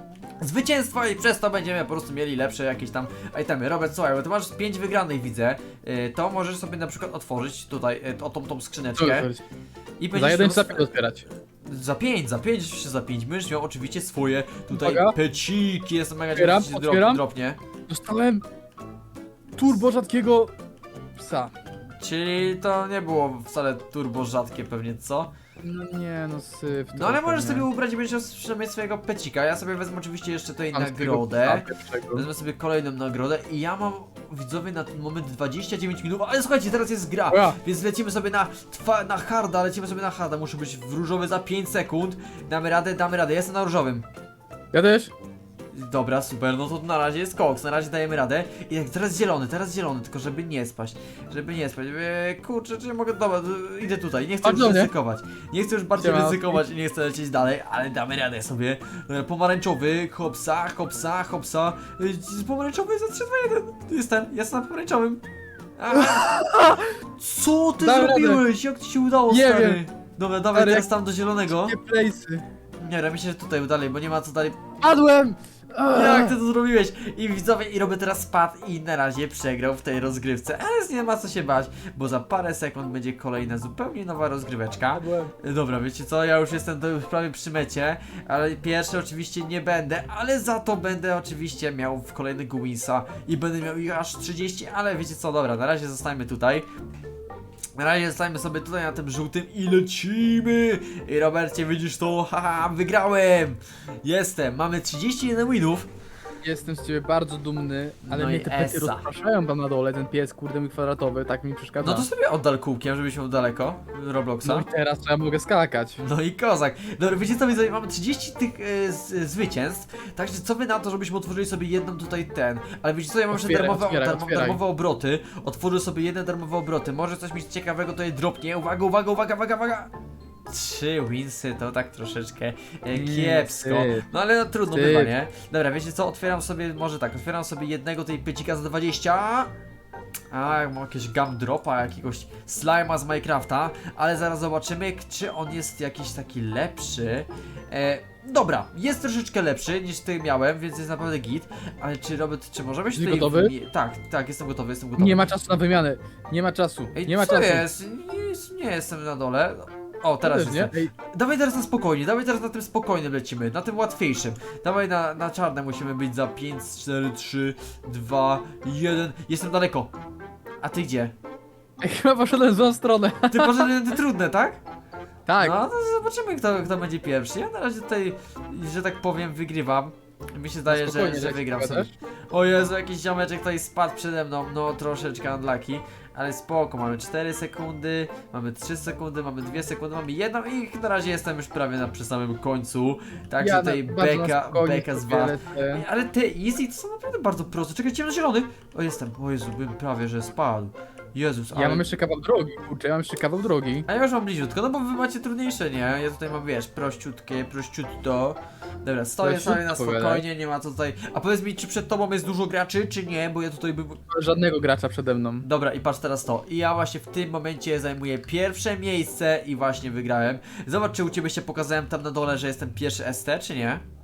zwycięstwo i przez to będziemy po prostu mieli lepsze jakieś tam itemy. Robert, słuchaj, bo ty masz 5 wygranych widzę, y, to możesz sobie na przykład otworzyć tutaj y, o tą, tą skrzyneczkę i Za będziesz jeden trzeba swe- pięć otwierać. Za 5, za 5, oczywiście za 5. Będziesz miał oczywiście swoje tutaj Uwaga. peciki. Jestem mega Otwieram, ciekaw, czy otwieram. drop, dropnie. Dostałem turbo rzadkiego psa. Czyli to nie było wcale turbo rzadkie pewnie, co? No nie, no syf. No ale trochę, możesz nie? sobie ubrać i będziesz miał przynajmniej swojego pecika. Ja sobie wezmę oczywiście jeszcze tutaj swojego nagrodę. psa pierwszego. Wezmę sobie kolejną nagrodę i ja mam widzowie na ten moment 29 minut, ale słuchajcie, teraz jest gra, Ła. więc lecimy sobie na, twa, na harda, lecimy sobie na harda, muszę być w różowy za 5 sekund, damy radę, damy radę, jestem na różowym. Ja też. Dobra, super, no to na razie jest koks, na razie dajemy radę. I tak, teraz zielony, teraz zielony, tylko żeby nie spaść. Żeby nie spaść. Eee, kurczę, czy ja mogę. Dobra, idę tutaj, nie chcę już do mnie. ryzykować. Nie chcę już bardziej Siema. ryzykować i nie chcę lecieć dalej, ale damy radę sobie. Dobra, pomarańczowy, hopsa, hopsa, hopsa. Yy, pomarańczowy za 3, 2, 1. Jestem, jestem na pomarańczowym. Aha. Co ty Dałem radę. zrobiłeś? Jak ci się udało, Nie stary? wiem. Dobra, dawaj Stary, teraz tam do zielonego. Nie place'y. Nie, ja myślę, że tutaj dalej, bo nie ma co dalej Padłem! jak ty to zrobiłeś? I widzowie, i robię teraz spad i na razie przegrał w tej rozgrywce, ale nie ma co się bać, bo za parę sekund będzie kolejna zupełnie nowa rozgryweczka. Dobra, wiecie co, ja już jestem to już prawie przy mecie, ale pierwszy oczywiście nie będę, ale za to będę oczywiście miał w kolejnego winsa i będę miał ich aż 30, ale wiecie co, dobra, na razie zostańmy tutaj. Na razie zostańmy sobie tutaj na tym żółtym i lecimy! I Robercie, widzisz to? Haha, wygrałem! Jestem, mamy 31 winów. Jestem z ciebie bardzo dumny, ale No mnie i te pety rozpraszają tam na dole, ten pies kurde mi kwadratowy, tak mi przeszkadza. No to sobie oddal kółkiem, żebyś miał daleko Robloxa. No i teraz to ja mogę skakać. No i kozak. Dobra, wiecie co, widzowie, mamy 30 tych e, z, zwycięstw, także co wy na to, żebyśmy otworzyli sobie jedną tutaj ten, ale wiecie co, ja mam jeszcze Otwieraj, darmowe, otwieraj, darmo, otwieraj. darmowe obroty, otworzę sobie jedne darmowe obroty, może coś mi ciekawego tutaj dropnie, uwaga, uwaga, uwaga, uwaga, uwaga! Trzy winsy to tak troszeczkę e, kiepsko. No ale no, trudno bywa, nie? Dobra, wiecie co, otwieram sobie, może tak, otwieram sobie jednego tej pycika za 20. A, mam jakiegoś gum dropa, jakiegoś slima z Minecrafta, ale zaraz zobaczymy, k- czy on jest jakiś taki lepszy. E, dobra, jest troszeczkę lepszy niż ty miałem, więc jest naprawdę git. Ale czy Robert, czy możemy się Jesteś tutaj... gotowy? Nie, tak, tak, jestem gotowy, jestem gotowy. Nie ma czasu na wymianę. Nie ma czasu. Ej, Nie ma co czasu. jest? Nie, jest? Nie jestem na dole. O, teraz Też nie? jestem. Ej, Dawaj teraz na spokojnie, dawaj teraz na tym spokojnym lecimy, na tym łatwiejszym. Dawaj na, na czarne musimy być za 5, 4, 3, 2, 1. Jestem daleko. A ty gdzie? ej, chyba poszedłem w złą stronę. Ty poszedłeś na trudne, tak? Tak. No to zobaczymy kto, kto będzie pierwszy. Ja na razie tutaj, że tak powiem, wygrywam. Mi się zdaje, że, spokojnie, że tak wygram sobie. O Jezu, jakiś ziomeczek tutaj spadł przede mną, no troszeczkę unlucky, ale spoko, mamy 4 sekundy, mamy 3 sekundy, mamy 2 sekundy, mamy jedną i na razie jestem już prawie na, przy samym końcu, także Ja tutaj beka, beka z was. Ale te easy to są naprawdę bardzo proste, czekajcie na zielony, o jestem, o Jezu, bym prawie, że spadł, Jezus, ale... Ja mam jeszcze kawał drogi, kurczę, ja mam jeszcze kawał drogi. A ja już mam bliziutko, no bo wy macie trudniejsze, nie? Ja tutaj mam, wiesz, prościutkie, prościutto. Dobra, stoję Prościutko, sobie na spokojnie, nie ma co tutaj... A powiedz mi, czy przed tobą jest dużo graczy, czy nie? Bo ja tutaj bym... Żadnego gracza przede mną. Dobra, i patrz teraz to. I ja właśnie w tym momencie zajmuję pierwsze miejsce i właśnie wygrałem. Zobacz, czy u ciebie się pokazałem tam na dole, że jestem pierwszy ST, czy nie?